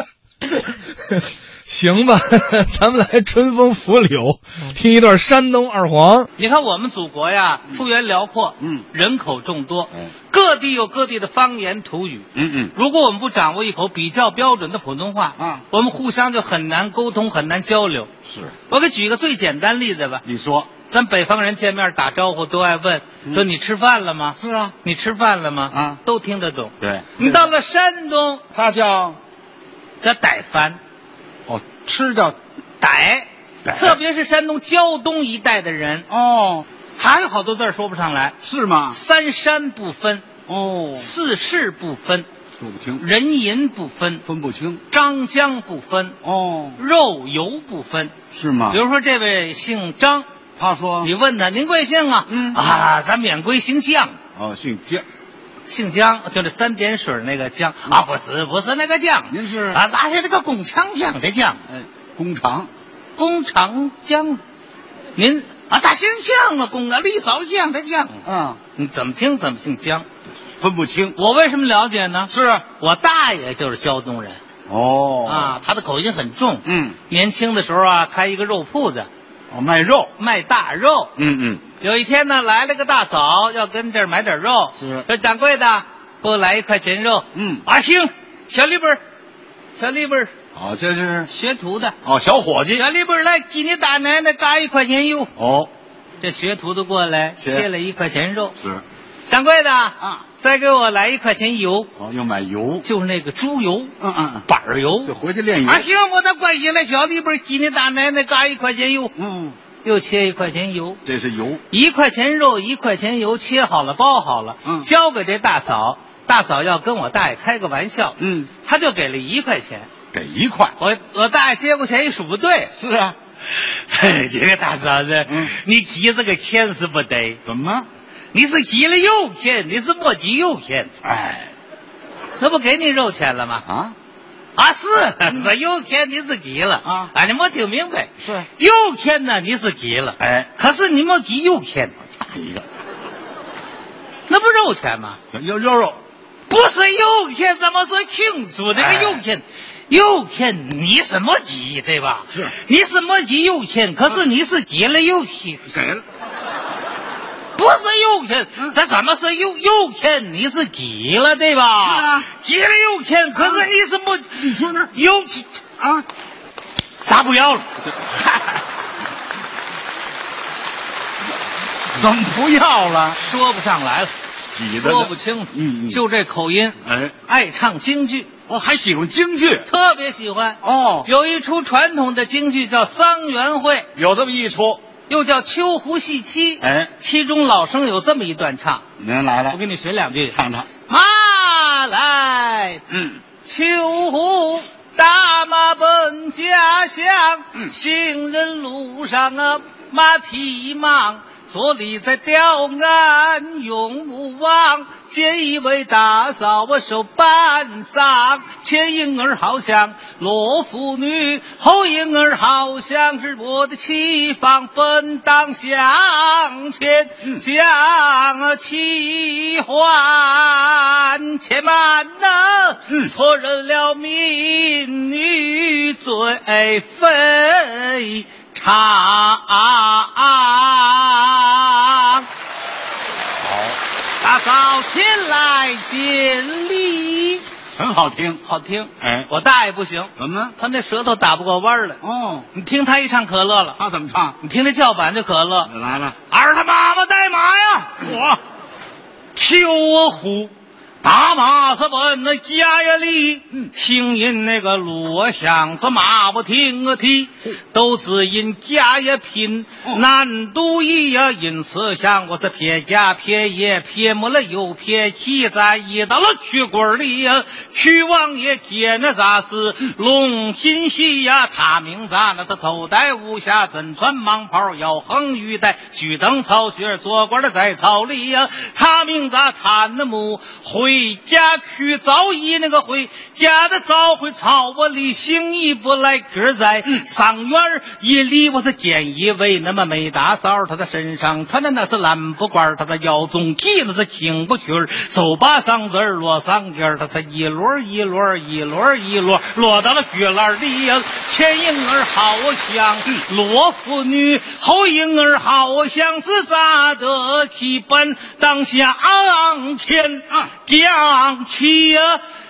行吧，咱们来春风拂柳，听一段山东二黄。你看我们祖国呀，幅员辽阔，嗯人口众多，嗯各地有各地的方言土语。嗯如果我们不掌握一口比较标准的普通话，嗯我们互相就很难沟通，很难交流。嗯，是，我给举一个最简单例子吧，你说咱北方人见面打招呼都爱问，嗯说你吃饭了吗？是啊，你吃饭了吗？啊都听得懂。对，你到了山东，他叫叫傣番，哦，吃叫傣，傣特别是山东胶东一带的人，哦，还有好多字儿说不上来，是吗？三山不分。哦，四市不分，数不清，人银不分，分不清，张江不分，哦，肉油不分。是吗比？如说这位姓张，他说你问他您贵姓啊？啊嗯啊，咱免贵姓姜，哦，姓姜，姓姜就这三点水那个姜啊，不是不是那个姜，您是啊，拿下那个拱腔姜的姜，哎，工厂弓长姜，您啊咋姓姜啊？拱啊立勺姜的姜，啊，你怎么听怎么姓姜。分不清，我为什么了解呢？是我大爷就是胶东人哦，啊，他的口音很重，嗯，年轻的时候啊，开一个肉铺子，哦，卖肉，卖大肉。嗯有一天呢，来了个大嫂，要跟这儿买点肉，是说掌柜的，给我来一块钱肉。嗯阿星，小李本儿，小李本儿，嗯，哦，这是学徒的，哦，小伙计，小李本儿来给你大奶奶嘎一块钱肉。哦，这学徒的过来是切了一块钱肉，是，掌柜的啊，再给我来一块钱油，哦，要买油，就是那个猪油、哎嗯嗯板儿油嗯，得。回去炼油，阿星，我的关系了，小李本儿给你大奶奶嘎一块钱油，嗯，又切一块钱油。这是油，一块钱肉，一块钱油，切好了，包好了，嗯交给这大嫂。大嫂要跟我大爷开个玩笑，嗯，他就给了一块钱。给一块，我我大爷接过钱一数不对，是啊， 嘿这个大嫂子，嗯你急这个钱是不对，怎么？你是急了又钱，你是没急又钱，哎那不给你肉钱了吗？啊，啊， 是是又钱你是急了啊啊，你没听明白，是又钱呢你是急了，哎，可是你没急又钱，一个那不肉钱吗？要肉肉，不是右天，怎么说清楚？这哎个右天，右天你什么急对吧？是你什么急右天？可是你是急了右天，给了，不是右天，嗯他怎么是右右天？你是急了对吧？是啊，嗯急了右天，可是你什么？你听呢？右天啊，啥不 要了？怎么不要了？说不上来了，挤的说不清楚，嗯嗯就这口音，哎，爱唱京剧，我还喜欢京剧特别喜欢。哦，有一出传统的京剧叫《桑园会》，有这么一出，又叫秋胡戏妻。哎其中老生有这么一段唱，您来我了，给你学两句。唱唱，马来嗯，秋胡，大马奔家乡。嗯行人路上啊，马蹄忙。昨里在吊鞍永不忘，见一位大嫂我手半晌，前影儿好像罗妇女，后影儿好像是我的妻房，分当向前嗯将妻还且慢呐、嗯错认了民女罪非常。好，大嫂前来见礼，很好听，好听。哎我大爷不行，怎么？他那舌头打不过弯儿来。哦，你听他一唱可乐了，他怎么唱？你听这叫板就可乐。来了，儿他妈妈带马呀！我秋胡，打马是奔那家呀里，行人那个路啊响是马不停啊蹄，都是因家呀拼难度易呀，因此像我是撇家撇业撇没了又撇弃，在一到了曲棍里呀，曲王爷接那咋是龙心戏呀，他名咋那他头戴乌霞，身穿蟒袍腰横玉带，举灯草靴，做官的在朝里呀，他名咋贪那木回家去早已那个回家的早回朝我里行一不来哥在上院儿一里我是见一位那么美大嫂儿，她的身上穿的那是蓝布褂儿，她的腰中系的是青布裙儿，手把桑子儿落桑尖儿，她是一摞儿一摞儿一摞儿一摞儿落到了雪篮里呀，前影儿好像罗妇女，后影儿好像是扎得起奔当下昂天啊将起呀。